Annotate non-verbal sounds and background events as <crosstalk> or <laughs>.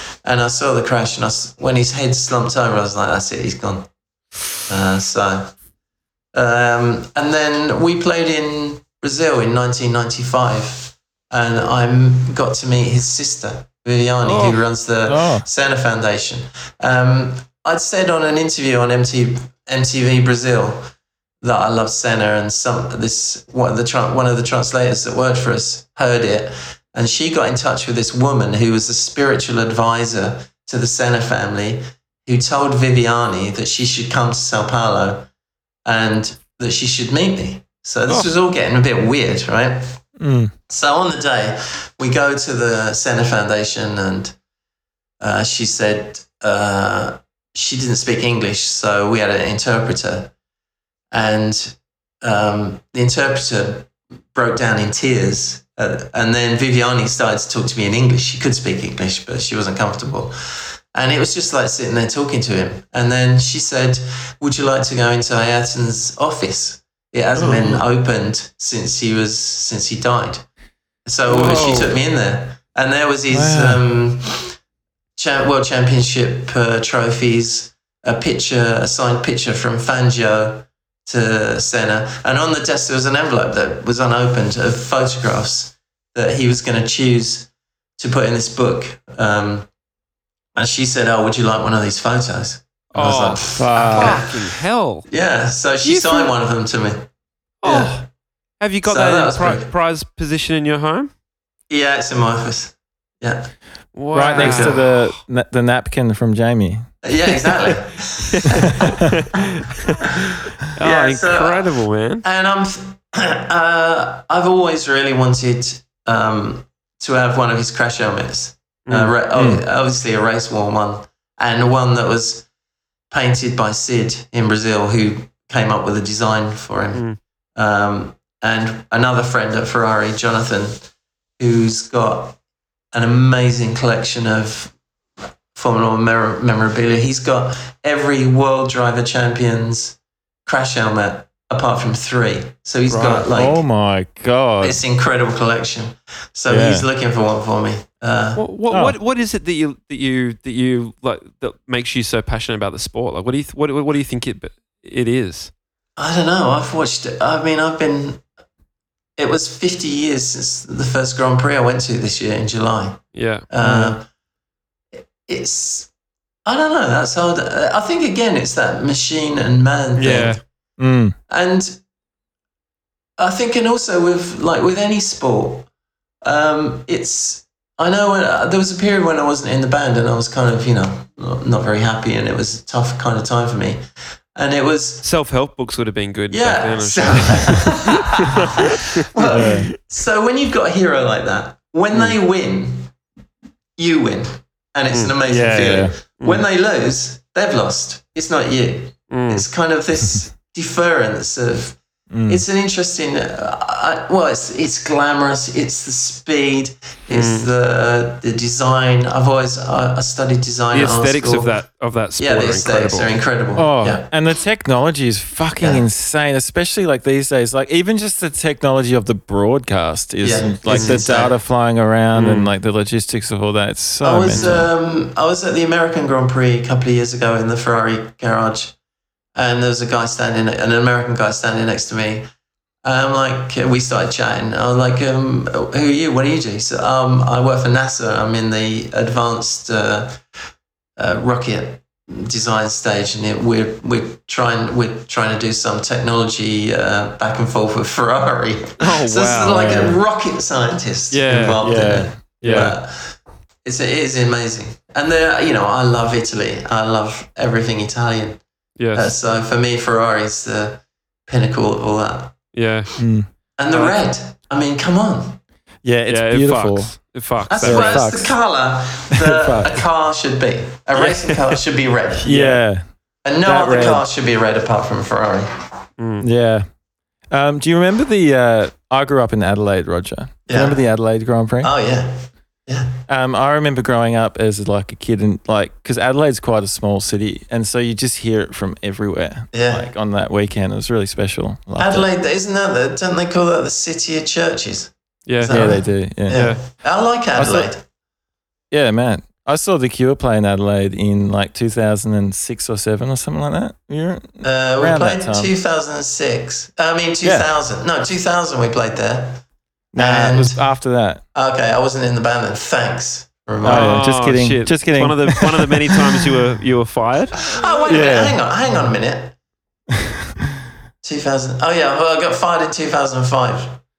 and I saw the crash. And I s when his head slumped over, I was like, "That's it. He's gone." Uh, so, um, and then we played in Brazil in 1995, and I m- got to meet his sister Viviane, Oh. who runs the Oh. Senna Foundation. Um, I'd said on an interview on MT, MTV Brazil that I love Senna, and some this one of the tran one of the translators that worked for us heard it, and she got in touch with this woman who was a spiritual advisor to the Senna family, who told Viviani that she should come to Sao Paulo, and that she should meet me. So this Oh. was all getting a bit weird, right? Mm. So on the day, we go to the Center Foundation, and uh, she said uh, she didn't speak English, so we had an interpreter, and um, the interpreter broke down in tears. Uh, and then Viviani started to talk to me in English. She could speak English, but she wasn't comfortable. And it was just like sitting there talking to him. And then she said, Would you like to go into Ayrton's office? It hasn't been opened since he was since he died. So Whoa. she took me in there, and there was his Wow. um, cha- world championship uh, trophies, a picture, a signed picture from Fangio to Senna, and on the desk there was an envelope that was unopened of photographs that he was going to choose to put in this book. Um, and she said, "Oh, would you like one of these photos?" And I was Oh like, Fuck. fucking hell! "Yeah." So she You signed threw- one of them to me. Oh, have you got So that, that in was pri- pretty- prize position in your home? Yeah, it's in my office. Yeah, Wow. Right next to the na- the napkin from Jamie. yeah, exactly. <laughs> oh, <laughs> Yeah, so- uh, incredible, man! And I'm, <clears throat> uh, I've always really wanted um, to have one of his crash helmets. Uh, ra- ob- Obviously, a race worn one, and one that was painted by Sid in Brazil, who came up with a design for him. Hmm. Um, and another friend at Ferrari, Jonathan, who's got an amazing collection of Formula One mer- memorabilia. He's got every World Driver Champions crash helmet apart from three. So he's got like oh my god. this incredible collection. So Yeah. he's looking for one for me. Uh, What what, Oh. what what is it that you that you that you like that makes you so passionate about the sport? Like, what do you th- what what do you think it it is? I don't know. I've watched. I mean, I've been. It was 50 years since the first Grand Prix I went to this year in July. Yeah, Um, Uh, It's. I don't know. That's hard. I think again, it's that machine and man thing. Yeah. Mm. and I think, and also with like with any sport, um, it's. I know when, uh, there was a period when I wasn't in the band and I was kind of you know not, not very happy and it was a tough kind of time for me, and it was self help books would have been good. back then, yeah. I'm So, <laughs> sure. <laughs> Well, Yeah. so when you've got a hero like that, Hmm. when they win, you win, and it's an amazing Yeah, Hmm. feeling. yeah. When they lose, They've lost. It's not you. Mm. It's kind <laughs> of this deference of. Hmm. Mm. It's an interesting. Uh, I- well, it's it's glamorous. It's the speed. Hmm. It's the the design. I've always I, I studied design. The at art aesthetics school. of that of that sport Yeah, the are aesthetics incredible. are incredible. Oh, yeah. and the technology is fucking Yeah. insane, especially like these days. Like even just the technology of the broadcast is Yeah, like it's the insane. data flying around Mm. and like the logistics of all that. It's so I was mental. um, I was at the American Grand Prix a couple of years ago in the Ferrari garage, and there was a guy standing, an American guy standing next to me. And I'm like, we started chatting. I was like, um, "Who are you? What do you do?" So, um, I work for NASA. I'm in the advanced uh, uh, rocket design stage, and it, we're we're trying we're trying to do some technology uh, back and forth with <laughs> Ferrari. Oh, so this is wow, like a yeah. rocket scientist Yeah, involved in yeah. it. But it's, it is amazing. And there, you know, I love Italy. I love everything Italian. Uh, Yes. so for me, Ferrari's the pinnacle of all that. Yeah. Mm. And the Uh, red. I mean, come on. Yeah, it's yeah, beautiful. It fucks. It fucks. That's, that Very why red. right. that's the colour that <laughs> Fuck. a car should be. A racing car should be red. <laughs> Yeah, And no That other red. car should be red apart from Ferrari. Mm. yeah. Um, do you remember the? Uh, I grew up in Adelaide, Roger. Do you Yeah. remember the Adelaide Grand Prix? Oh, yeah. Yeah. Um, I remember growing up as like a kid and like because Adelaide's quite a small city, and so you just hear it from everywhere. Yeah. Like on that weekend, it was really special. Loved it. Adelaide, isn't that the, don't they call that the city of churches? Yeah. So- Yeah, they do. Yeah. Yeah. I like saw- Adelaide. Yeah, man. I saw the Cure play in Adelaide in like 2006 or seven or something like that. Yeah. Uh, we Around that played time. 2006. Uh, I mean, 2000. No, 2000 we played there. Nah, it was Oh, after that. Okay, I wasn't in the band then. Thanks. for reminding me. yeah, just kidding, Oh, shit. just kidding. One of the one of the many times you were you were <laughs> fired. Oh, wait a Yeah. minute. Hang on. Hang on a <laughs> minute. 2000. Oh, yeah. Well, I got fired in 2005. I